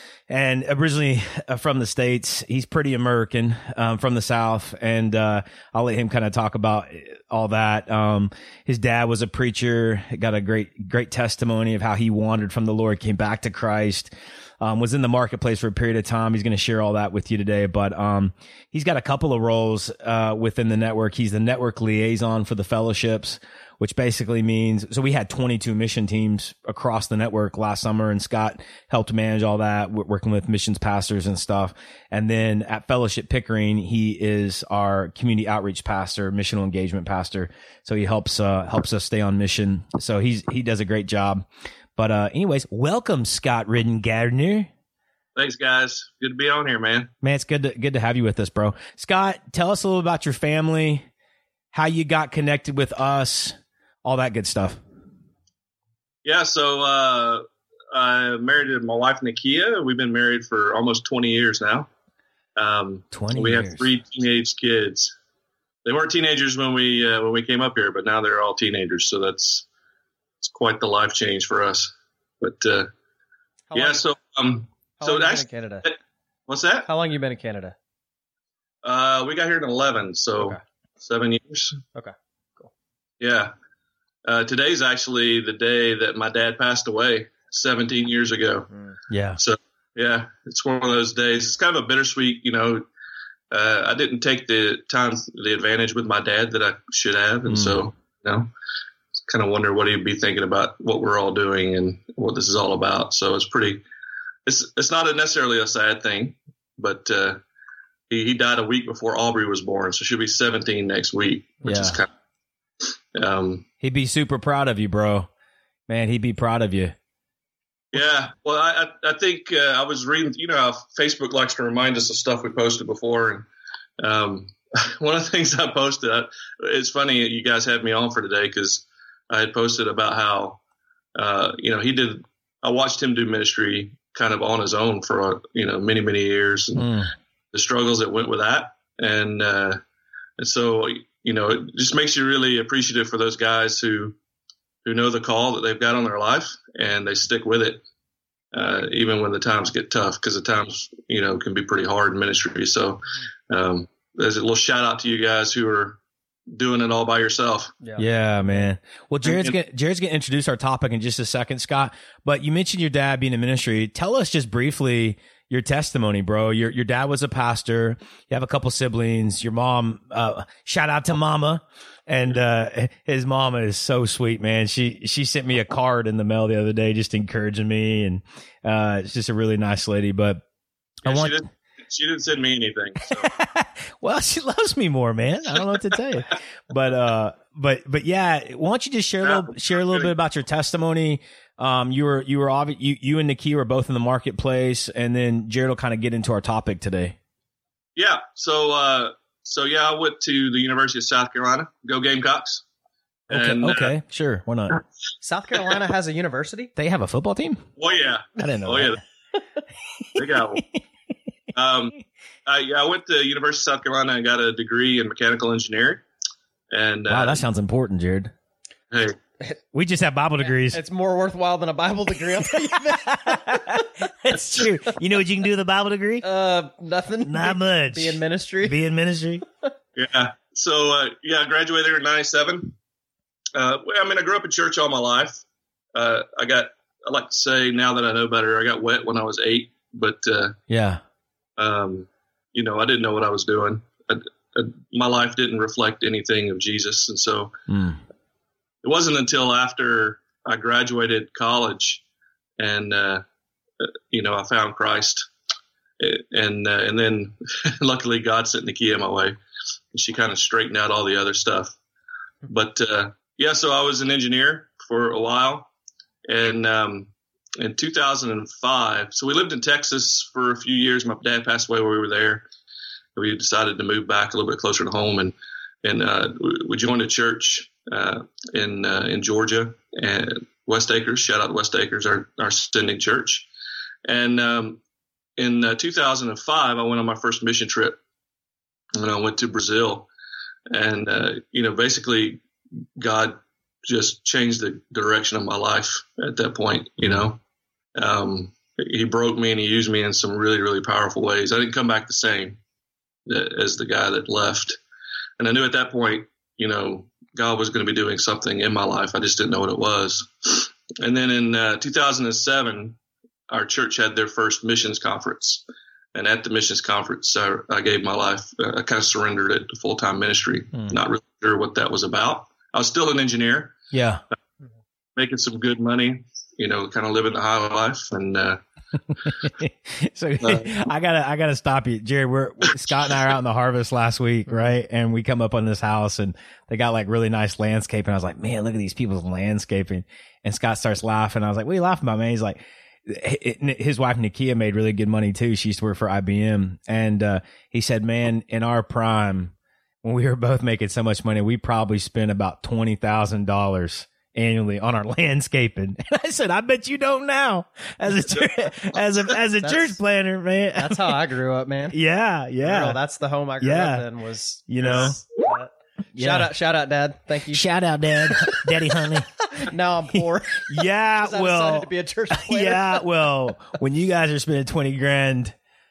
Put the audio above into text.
and originally uh, from the states he's pretty american um, from the south. And uh, i'll let him kind of talk about all that. Um, his dad was a preacher got a great great testimony of how he wandered from the lord came back to christ um, was in the marketplace for a period of time. He's going to share all that with you today but um, he's got a couple of roles uh, within the network. He's the network liaison for the fellowships which basically means so we had 22 mission teams across the network last summer and Scott helped manage all that working with missions pastors and stuff. And then at fellowship pickering he is our community outreach pastor missional engagement pastor. So he helps uh helps us stay on mission. So he's he does a great job but uh anyways welcome Scott Ridden Gardner Thanks, guys. Good to be on here, man. man it's good to good to have you with us bro Scott tell us a little about your family how you got connected with us all that good stuff Yeah, so uh, I married my wife, Nakia. We've been married for almost 20 years now. Um, 20 we years. have three teenage kids. They weren't teenagers when we uh, when we came up here, but now they're all teenagers. So that's it's quite the life change for us. But uh, How yeah, long, so um, so long you been in Canada? what's that? How long you been in Canada? Uh, we got here in 11, so Okay. seven years. Okay, cool. Yeah. Uh, today's actually the day that my dad passed away 17 years ago. yeah So yeah, it's one of those days. It's kind of a bittersweet, you know. Uh, I didn't take the time, the advantage with my dad that I should have, and Mm. so you know, kind of wonder what he'd be thinking about what we're all doing and what this is all about. So it's pretty. It's it's not a necessarily a sad thing, but uh, he he died a week before Aubrey was born, so she'll be 17 next week, which is Yeah. kind of. Um, He'd be super proud of you, bro. Man, he'd be proud of you. Yeah, well, I I, I think uh, I was reading. You know how Facebook likes to remind us of stuff we posted before, and um, one of the things I posted, it's funny you guys had me on for today because I had posted about how, uh, you know, he did, I watched him do ministry kind of on his own for, you know, many, many years and mm. the struggles that went with that. And, uh, and so, you know, it just makes you really appreciative for those guys who, who know the call that they've got on their life and they stick with it. Uh, even when the times get tough, because the times, you know, can be pretty hard in ministry. So, um, there's a little shout out to you guys who are doing it all by yourself. Yeah, yeah man. Well, Jared's gonna, Jared's going to introduce our topic in just a second, Scott. But you mentioned your dad being in ministry. Tell us just briefly your testimony, bro. Your your dad was a pastor. You have a couple siblings. Your mom. Uh, shout out to Mama. And uh, his mama is so sweet, man. She she sent me a card in the mail the other day, just encouraging me, and uh, it's just a really nice lady. But yeah, I want she didn't send me anything. So. well, she loves me more, man. I don't know what to tell you, but uh, but but yeah, why don't you just share a little share a little bit about your testimony? Um, you were you were obvi- you you and Nikki were both in the marketplace, and then Jared will kind of get into our topic today. Yeah. So uh, so yeah, I went to the University of South Carolina. Go Gamecocks. Okay, and, okay, uh, sure, why not? South Carolina has a university. They have a football team. Oh yeah, I didn't know. Oh that. yeah, they got one. Um, I, I went to University of South Carolina and got a degree in mechanical engineering. And wow, uh, that sounds important, Jared. Hey, we just have Bible degrees. It's more worthwhile than a Bible degree. I'll tell you that. That's true. You know what you can do with a Bible degree? Uh, nothing. Not much. Be in ministry. Be in ministry. yeah. So, uh, yeah, I graduated there in '97. Uh, I mean, I grew up in church all my life. Uh, I got, I like to say now that I know better, I got wet when I was eight. But uh, yeah, um, you know, I didn't know what I was doing. I, I, my life didn't reflect anything of Jesus, and so mm. it wasn't until after I graduated college and uh, you know I found Christ, and uh, and then luckily God sent Nikia my way, and she kind of straightened out all the other stuff. But uh, yeah, so I was an engineer for a while, and um, in 2005. So we lived in Texas for a few years. My dad passed away while we were there. We decided to move back a little bit closer to home, and and uh, we joined a church uh, in uh, in Georgia and West Acres. Shout out to West Acres, our our sending church. And um, in uh, 2005, I went on my first mission trip, and I went to Brazil, and uh, you know, basically, God just changed the direction of my life at that point. You know, um, he broke me and he used me in some really, really powerful ways. I didn't come back the same as the guy that left. And I knew at that point, you know, God was going to be doing something in my life. I just didn't know what it was. And then in uh, 2007, our church had their first missions conference. And at the missions conference, I, I gave my life, uh, I kind of surrendered it to full time ministry. Mm. Not really sure what that was about. I was still an engineer. Yeah. Uh, making some good money, you know, kind of living the high life and, uh, so uh, I gotta I gotta stop you, Jared. We're Scott and I are out in the harvest last week, right? And we come up on this house and they got like really nice landscaping. I was like, man, look at these people's landscaping. And Scott starts laughing. I was like, what are you laughing about, man? He's like, his wife Nikia made really good money too. She used to work for IBM, and uh, he said, man, in our prime, when we were both making so much money, we probably spent about twenty thousand dollars annually on our landscaping. And I said, I bet you don't now as a as a as a church planner, man. That's how I grew up, man. Yeah, yeah. That's the home I grew yeah. up in. Was you know. Yeah. Shout out, shout out, Dad. Thank you. Shout out, Dad, Daddy, honey. now I'm poor. yeah, well, to be a church planner. yeah, well, when you guys are spending twenty grand